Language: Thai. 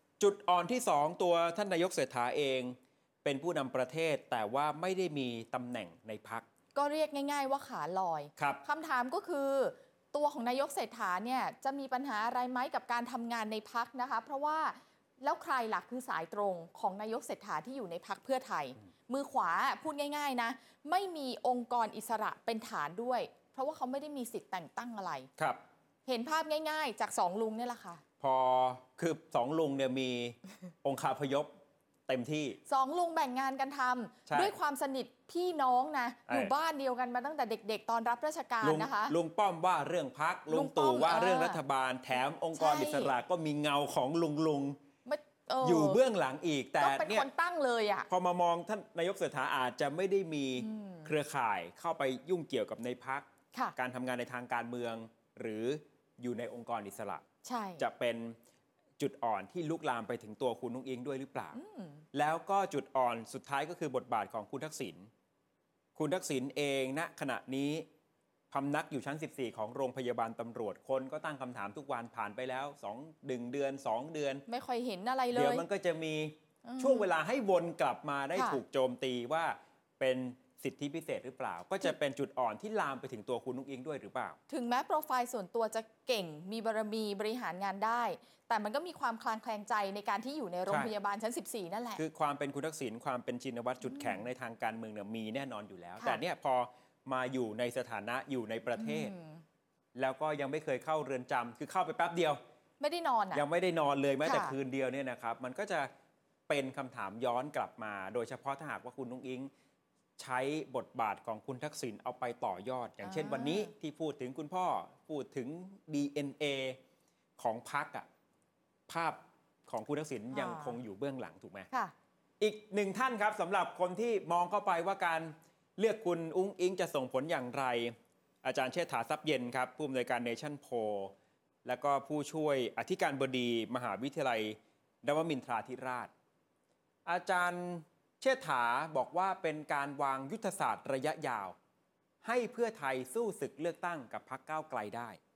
จุดอ่อนที่ 2 ตัวท่านนายกเศรษฐาเอง เป็นผู้นำประเทศแต่ว่าไม่ได้มีตำแหน่งในพัก ก็เรียกง่าย ๆ ว่าขาลอย ครับ คำถามก็คือ ตัวของนายกเศรษฐาเนี่ยจะมีปัญหาอะไรไหมกับการทำงานในพักนะคะ เพราะว่าแล้วใครหลักคือสายตรงของนายกเศรษฐาที่อยู่ในพักเพื่อไทย มือขวาพูดง่าย ๆนะ ไม่มีองค์กรอิสระเป็นฐานด้วย เพราะว่าเขาไม่ได้มีสิทธิ์แต่งตั้งอะไร ครับ เห็นภาพง่ายๆ จากสองลุงเนี่ยแหละค่ะ พอคือสองลุงเนี่ยมี องคาพยพเต็มที่ สองลุงแบ่งงานกันทำ ใช่ ด้วยความสนิทพี่น้องนะ ใช่ อยู่บ้านเดียวกันมาตั้งแต่เด็ก ๆ ตอนรับราชการ ลุง นะคะ ลุงป้อมว่าเรื่องพักลุ ลุ ง งป้อม ตู่ว่า เออ เรื่องรัฐบาล แถมองค์กร ใช่ อิสระก็มีเงาของลุงลุง ไม่เ อยู่เบื้องหลังอีก แต่ ก็เป็น เนี่ ค ย นตั้งเลยอ่ะ พอมามองท่านนายกเศรษฐาอาจจะไม่ได้มี อืม เครือข่ายเข้าไปยุ่งเกี่ยวกับในพัก ค่ะ การทำงานในทางการเมือง หรืออยู่ในองค์กรอิสระ ใช่ จะเป็นจุดอ่อนที่ลุกลามไปถึงตัวคุณนุ้งอิงด้วยหรือเปล่า อืม แล้วก็จุดอ่อนสุดท้ายก็คือบทบาทของคุณทักษิณ คุณทักษิณเองณขณะนี้พำนักอยู่ชั้น 14 ของโรงพยาบาลตำรวจคนก็ตั้งคำถามทุกวันผ่านไปแล้ว2 1เดือน 2 เดือน ไม่ค่อยเห็นอะไรเล เดี๋ยวย มันก็จะมี อืม ช่วงเวลาให้วนกลับมาได้ ค่ะ ถูกโจมตีว่าเป็นสิทธิพิเศษหรือเปล่า ก็จะเป็นจุดอ่อนที่ลามไปถึงตัวคุณนุ้งอิงด้วยหรือเปล่า ถึงแม้โปรไฟล์ส่วนตัวจะเก่ง มีบารมีบริหารงานได้ แต่มันก็มีความคลางแคลงใจในการที่อยู่ในโรง ใช่ พยาบาลชั้น 14 นั่นแหละ คือความเป็นคุณทักษิณความเป็นชินวัตรจุดแข็งในทางการเมืองเนี่ยมีแน่นอนอยู่แล้ว ค่ะ แต่เนี่ยพอมาอยู่ในสถานะอยู่ในประเทศ อืม แล้วก็ยังไม่เคยเข้าเรือนจำคือเข้าไปแป๊บเดียว ไม่ได้นอนอ่ะ ยังไม่ได้นอนเลยแม้แต่ ค่ะ คืนเดียวเนี่ยนะครับ มันก็จะเป็นคำถามย้อนกลับมา โดยเฉพาะถ้าหากว่าคุณนุ้งอิง ใช้บทบาทของคุณทักษิณเอาไปต่อยอด อย่างเช่นวันนี้ที่พูดถึงคุณพ่อพูดถึง DNA ของพักอะภาพของคุณทักษิณยังคงอยู่เบื้องหลังถูกไหม ค่ะ อีกหนึ่งท่านครับสำหรับคนที่มองเข้าไปว่าการเลือกคุณอุ้งอิงจะส่งผลอย่างไร อาจารย์เชษฐาทรัพย์เย็นครับ ผู้อำนวยการเนชั่นโพและก็ผู้ช่วยอธิการบดีมหาวิทยาลัยนวมินทราธิราช อาจารย์เชษฐาบอกว่าเป็นการวางยุทธศาสตร์ระยะยาว ให้เพื่อไทยสู้ศึกเลือกตั้งกับพรรคก้าวไกลได้